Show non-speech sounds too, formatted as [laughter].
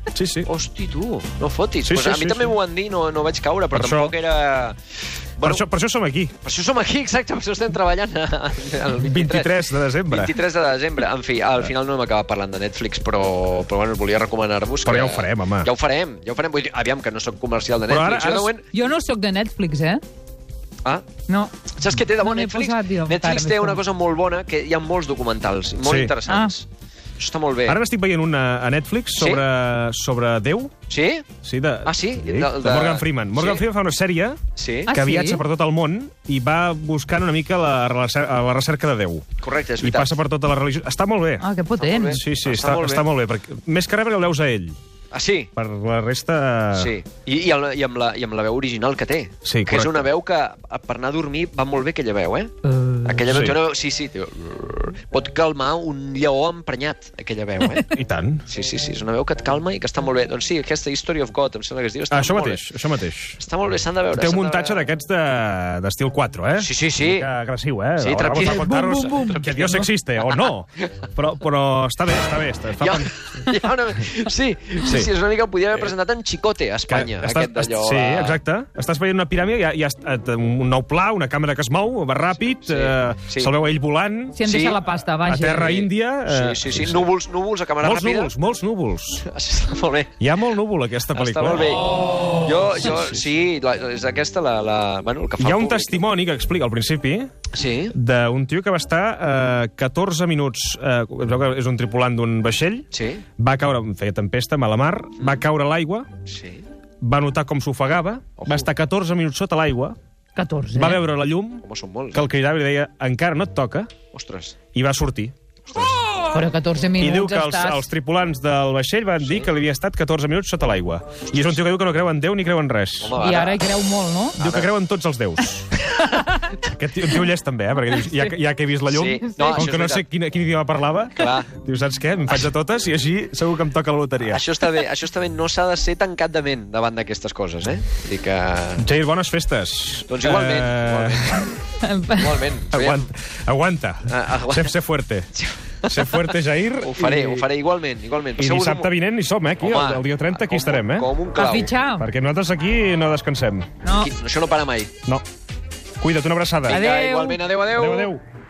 Sí, sí. Hosti, tu, no fotis. Sí, Sí, pues sí, a mi sí, també sí. m'ho van dir, no, no vaig caure, però Per tampoc això- era... Per, Bueno, això, per això som aquí. per això som aquí, exacte, per això estem treballant a- el 23. 23 de desembre. 23 de desembre. En fi, al final no hem acabat parlant de Netflix, però, però bueno, volia recomanar-vos que... Però ja ho farem, home. Ja ho farem, ja ho farem. Vull dir, aviam, que no sóc comercial de Però ara- ara- Netflix. Ara, ara... Jo de moment... jo no sóc de Netflix, eh? Ah, No. Saps què té de No bo m'he Netflix? posat jo, Netflix encara, té més una com. cosa molt bona, que hi ha molts documentals, molt Sí. interessants. Ah. Això està molt bé. Ara n'estic veient una a Netflix Sí? sobre, sobre Déu. Sí? Sí, de, Ah, sí? De, Del- de de- Morgan Freeman. Morgan Sí? Freeman fa una sèrie Sí? Ah, que sí? viatja per tot el món i va buscant una mica la, recer- a la recerca de Déu. Correcte, és I veritat. passa per tota la religió. Està molt bé. Ah, que potent. bé. Sí, sí, està, està, Està molt molt, bé. està molt bé. Perquè, més que res perquè el veus a ell. Ah, sí? Per la resta... Sí, I, i, el, i, amb la, i amb la veu original que té. Ah. Sí, que és correcte. una veu que, a- per anar a dormir, va molt bé aquella veu, eh? Eh, Aquella veu, Sí. sí. Una veu, sí, sí, tio, pot calmar un lleó emprenyat, aquella veu, eh? I tant. Sí, sí, sí, és una veu que et calma i que està molt bé. Doncs sí, aquesta History of God, em sembla que es diu, està Ah, Això molt mateix, bé. això mateix. Està molt bé, s'han de veure. Té un s'han de muntatge veure. d'aquests de- d'estil 4, eh? Sí, sí, sí. Una mica agressiu, eh? Sí, Ahora vamos a trepidant. contaros Bum, bum, bum. Que Dios existe, o no. Però, però està bé, està bé. Està, està Hi ha, pen- [laughs] hi ha una... sí, sí, sí, és una mica que podria haver presentat en Chicote a Espanya, Eh, que aquest d'allò... Sí, la- exacte. Estàs veient una piràmide, hi ha, hi ha est- un nou pla, una càmera que es mou, va ràpid, Sí, sí, eh, sí. se'l veu ell volant, Si han Sí, deixat la pasta, vaja. a terra índia... eh, Sí, sí, sí, núvols, núvols a càmera Molts ràpida. núvols, molts núvols. [laughs] Està molt bé. Hi ha molt núvol, aquesta Està pel·lícula. Oh! molt bé. Jo, jo, sí, la, és aquesta la, la... Bueno, el que fa Hi ha el un públic. testimoni que explica al principi Sí, d'un tio que va estar eh, 14 minuts, eh, es veu que és un tripulant d'un vaixell, sí, va caure, feia tempesta, mala mar, va caure a l'aigua, sí. va notar com s'ofegava, va estar 14 minuts sota l'aigua, 14. va veure la llum, Home, són molts. eh? que el cridava i li deia encara no et toca, Ostres. i va sortir. Però 14 I minuts diu que els, estàs... els tripulants del vaixell van dir que li havia estat 14 minuts sota l'aigua. I és un tio que diu que no creu en Déu ni creu en res. Home, I ara hi creu molt, no? Diu que creu en tots els déus. Aquest tio, tio llest també, eh? Perquè dius, ja, que- ja que he vist la llum, Sí. No, no, això com és que no sé veritat. quin, quin idioma parlava, Clar. dius, saps què? Em faig de totes i així segur que em toca la loteria. Això està bé, això està bé. No s'ha de ser tancat de ment davant d'aquestes coses, eh? Vull dir que... Jair, bones festes. Doncs igualment, Eh, [laughs] Ah. igualment. [laughs] Igualment. Aguanta. aguanta. Ah, aguanta. Sé, sé fuerte. Sé fuerte, Jair. Ho faré, i- ho faré igualment, igualment. I Passeu-vos un dissabte mo- vinent hi som, eh, aquí, Home, el, el dia 30, aquí com- estarem, eh? Com un A clau. fitxar. Perquè nosaltres aquí no descansem. No. Qui- Això no para mai. No. Cuida't, una abraçada. Adéu. Ja, igualment, adeu, adeu. adéu. adéu.